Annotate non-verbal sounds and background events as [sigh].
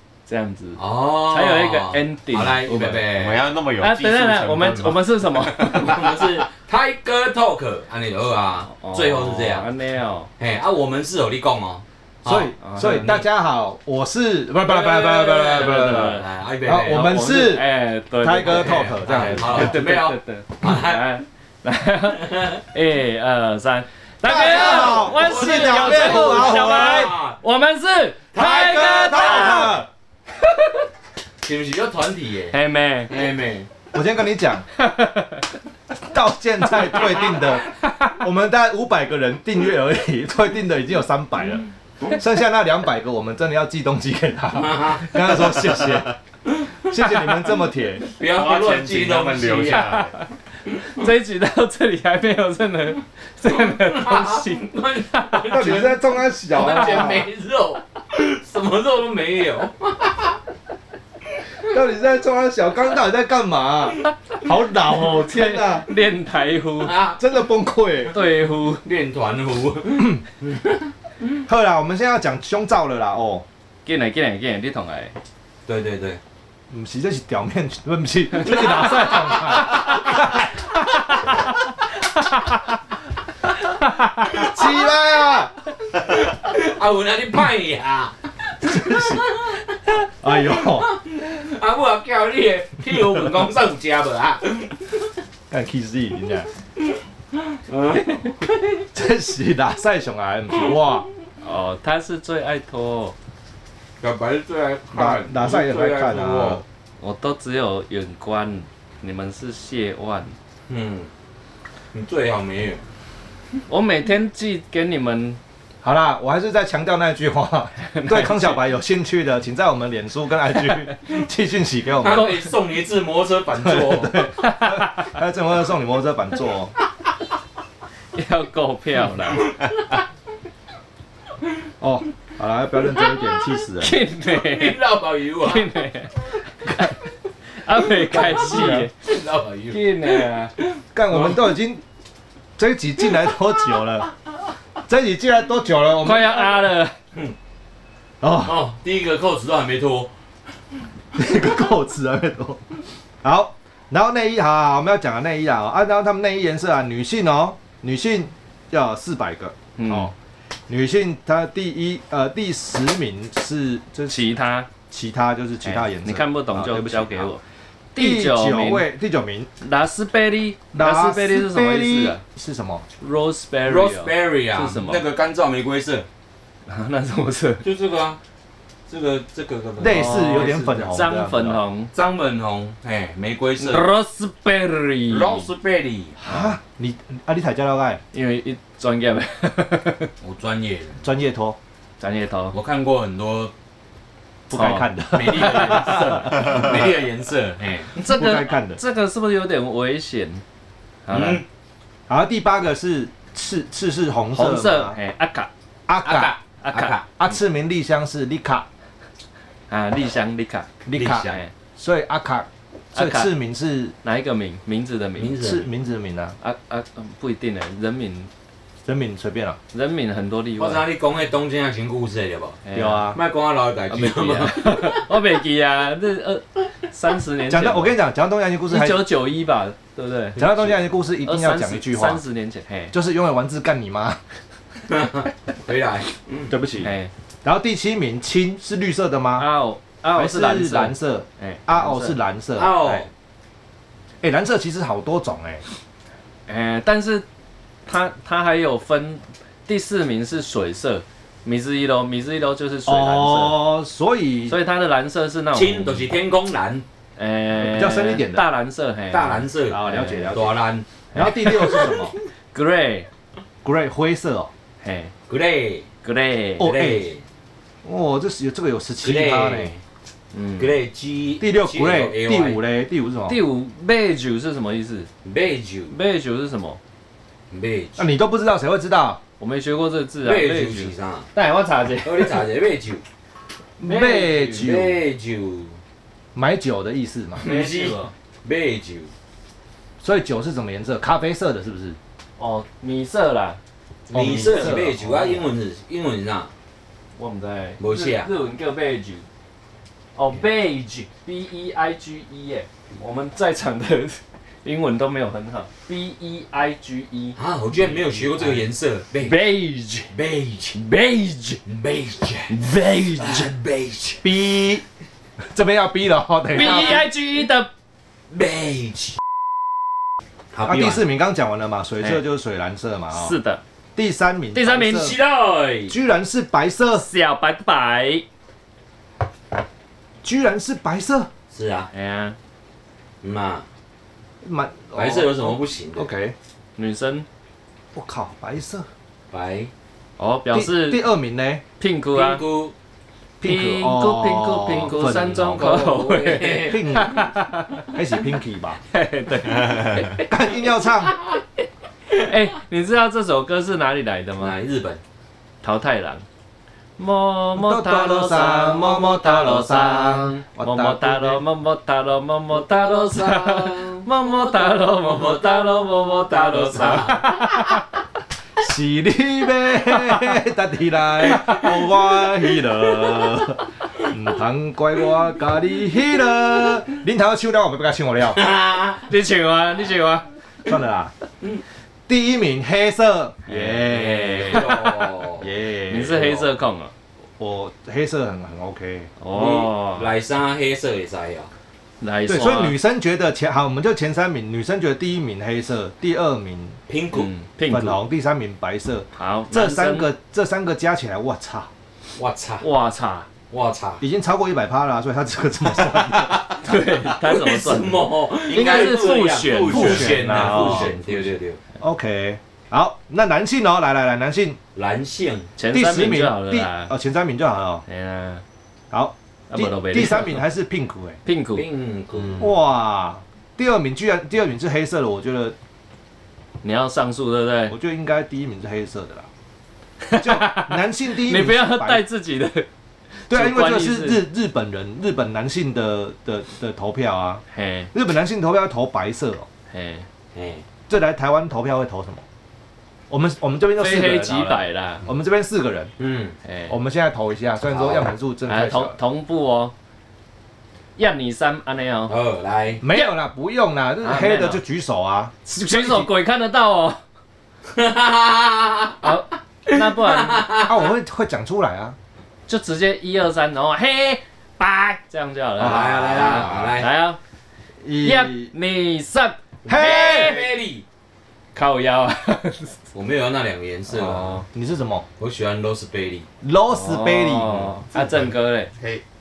这样子。哦还有一个 ending 好来，我预们备我们备，要那么有啊，技等术等成等，分我们吗我们是什么？我们是 Tiger Talk，安利二啊， [laughs] 最后是这样，安内哦。嘿啊，我们是有立功哦，所好以所以大家好，我是不不不不不不不不不不。来，啊预备好备，我们是哎，对，泰哥 Talk，这样好准备哦，对对对对来来，一二三，大家好，我是小表白面虎阿小白，我们是泰哥 Talk。是不是就团体耶？嘿妹，妹妹，我先跟你讲，到现在退订的，我们大概五百个人订阅而已，退订的已经有三百了，剩下那两百个，我们真的要寄东西给他，跟他说谢谢，谢谢你们这么铁。不要花乱钱记请他东们西留啊，下来，这一集到这里还没有任何任何东西，到底是在中安小完啊？全没肉，什么肉都没有，到底是在中安小？刚刚到底在干嘛、好老哦，天哪、练台呼、啊，真的崩溃。对呼，练团呼。好啦，我们现在要讲胸罩了啦，哦。进来进来进来，你同来，对对对，不是，这是表面， [laughs] 不不是，这是哪赛场啊？ [laughs] 起来啊！啊，有哪里歹呀？哎呦，啊，我也叫你的去游泳讲上有食无啊？看 K Z 真的，这是哪赛熊啊？不是我，哦，他是最爱拖，小白最爱哪哪赛也来看啊？我都只有远观，你们是谢万。嗯，你最好没有。我每天寄给你们，好啦，我还是再强调那句话，对康小白有兴趣的，请在我们脸书跟 IG 寄讯息给我他 [laughs] 哦们，可以送你一次摩托车 [laughs] 反座，还有郑文会送你摩托车板座哦。要购票啦，哦，好啦，不要认真一点，气死人。进你嘞老保佑 [laughs] 啊，进嘞，阿美开戏耶，你老保佑。进嘞啊！ [laughs] 干，我们都已经这一集进来多久 [laughs] 了？这一集进来多久了？我快们要啊了，哦，哦，[laughs] 第一个扣子都还没脱，那个扣子还没多。好，然后内衣，好好，好我们要讲的内衣啊，啊，然后他们内衣颜色啊，女性哦，女性要四百个，哦嗯，女性她第一呃第十名是这其他其他就是其他颜色，哎你看不懂啊就交给。对不起我好。第九名位，第九名，拉斯贝利，拉斯贝利是什么意思啊是什么？ ？Roseberry 哦 Roseberry 啊，是什么那个干燥玫瑰色， [laughs] 那是不是？就这个啊，这个这个这个类似有点粉红，张粉红张本红，哎，玫瑰色，Roseberry， ，Roseberry，啊！你啊，你才叫到爱因为一专业的我专业的，专业托专业头，我看过很多不该看的，美丽的 [laughs] 颜色，美丽的颜色，哎，这不该个看的。这个是不是有点危险？好了，嗯，然后第八个是赤赤是红色嘛，红色，哎，阿卡阿阿卡卡啊阿阿卡卡，阿赤名丽香是丽卡啊，丽香丽卡，丽丽香卡，哎，所以阿卡所以阿卡赤名是哪一个名？名字的名名？字是名字的名啊，啊啊，嗯不一定哎，人名人名随便啊，人名很多例我知道外。你讲的东京爱情故事对不？哎呀有，啊。卖讲啊老代啊志没，记啊， [laughs] 我没记啊，这二三十年前讲到我跟你讲，讲到东洋的故事还一九九一吧，对不对？讲到东洋的故事，一定要讲一句话三，十年前，嘿，就是永远玩字干你妈。[laughs] 回来，对不起哎，然后第七名青是绿色的吗？阿欧阿欧啊还是蓝色，蓝色，哎，阿欧是蓝色。哦哎，，哎，蓝色其实好多种哎，哎，但是它它还有分第四名是水色，米字一楼，米字一楼就是水蓝色，哦，所以所以它的蓝色是那种青就是天空蓝，哎比较深一点的大蓝色，嘿，大蓝色，好了解了解。大蓝然后第六是什么 grey， ？grey 灰色哦，嘿，grey grey，哦 grey 哦，这是有这个有十七趴呢 grey。嗯 grey G 第六 grey，第五嘞，第五是什么？第五 beige 是什么意思 beige ？beige 是什么？那 beige 啊你都不知道，谁会知道？我没学过这个字啊。 beige 是啥？但我查一下。我你查一下 beige 卖酒， beige 买酒的意思嘛。不是 beige 所以酒是什么颜色？咖啡色的，是不是？哦，米色啦，哦米色是米 beige 啊，英文是英文是啥？我唔知。无写啊日日文叫 beige。哦，beige，b e i g e 耶。我们在场的英文都没有很好，b e i g e。啊，我居然没有学过这个颜色 beige beige beige beige beige 아, beige beige 逼，这边要逼了哦，等 [laughs] b 一 e 下。 i g e 的 beige。好，啊，比第完四名刚讲完了嘛，水色哎就是水蓝色嘛。哦是的，第三名，第三名白色期待居然是白色，小白白。居然是白色，是啊，哎呀，嗯嘛，蛮白色有什么不行哦的？ ？OK，女生我靠，白色。白哦，表示第第二名呢？ pink 啊评。估苹 Pink，果，哦苹果，苹果，粉山哦中口 [laughs] 味。 Pink，还是 Pinky 吧？ [laughs] 对，干硬要 [laughs] 唱，哎，你知道这首歌是哪里来的吗？来日本，桃太郎。么么哒罗桑，么么哒罗桑，么么哒罗，么么哒罗，么么哒罗桑，么么哒罗，么么哒罗，么么哒罗桑。是你呗， [laughs] 搭起来，有我迄落，唔通怪我家你迄落。恁头唱了，我咪不甲唱我了，哎你请啊，你请啊。算了啦。第一名黑色，[laughs] 耶哟耶，哎你是黑色控啊？我黑色很很 OK。哦嗯你，奶衫黑色也塞啊，来对，说啊所以女生觉得前好，我们就前三名，女生觉得第一名黑色，第二名苹果，嗯，屁粉股红，第三名白色，好，这男生三，个这三个加起来，我操，我操，哇操，我操，已经超过一百趴了啊，所以他这个怎么 [laughs] 算？对，他怎么为什算？么？应该是复选复复选选啊啊，哦复选，对对对， OK，好，那男性哦，来来来，男性蓝线 [laughs] 前第三十名名就好了，第啦。哦前三名就好了哦。哎呀，好，啊第不都没第你三名还是 pink 哎、屁股，苹果，嗯哇，第二名居然第二名是黑色的，我觉得你要上诉对不对？我觉得应该第一名是黑色的啦。就男性第一 [laughs] 名你不是白，要带自己的，对啊，因为这主个是观意识日日本人日本男性的的的投票啊，嘿，日本男性投票要投白色哦。嘿，哎，这来台湾投票会投什么？我们我们这边就四非个黑人即好了，白啦，我们这边四个人，嗯，嘿我，们现在投一下，虽啊然说样本数真的来太少同了，同步哦，要你三安尼哦，好来，没有啦，不用啦，就是啊黑没的有就举手啊，选手鬼看得到 [laughs] 哦，好，那不然啊，我会会讲出来啊，就直接一二三，然后黑白这样就好了来啊，啊来啊来啊，来啊，一一、二、三，嘿， Berry，靠腰啊！我没有要那两个颜色哦啊，你是什么我喜欢 Rose Berry， ？Rose Bailey，哦啊，正哥嘞，嘿，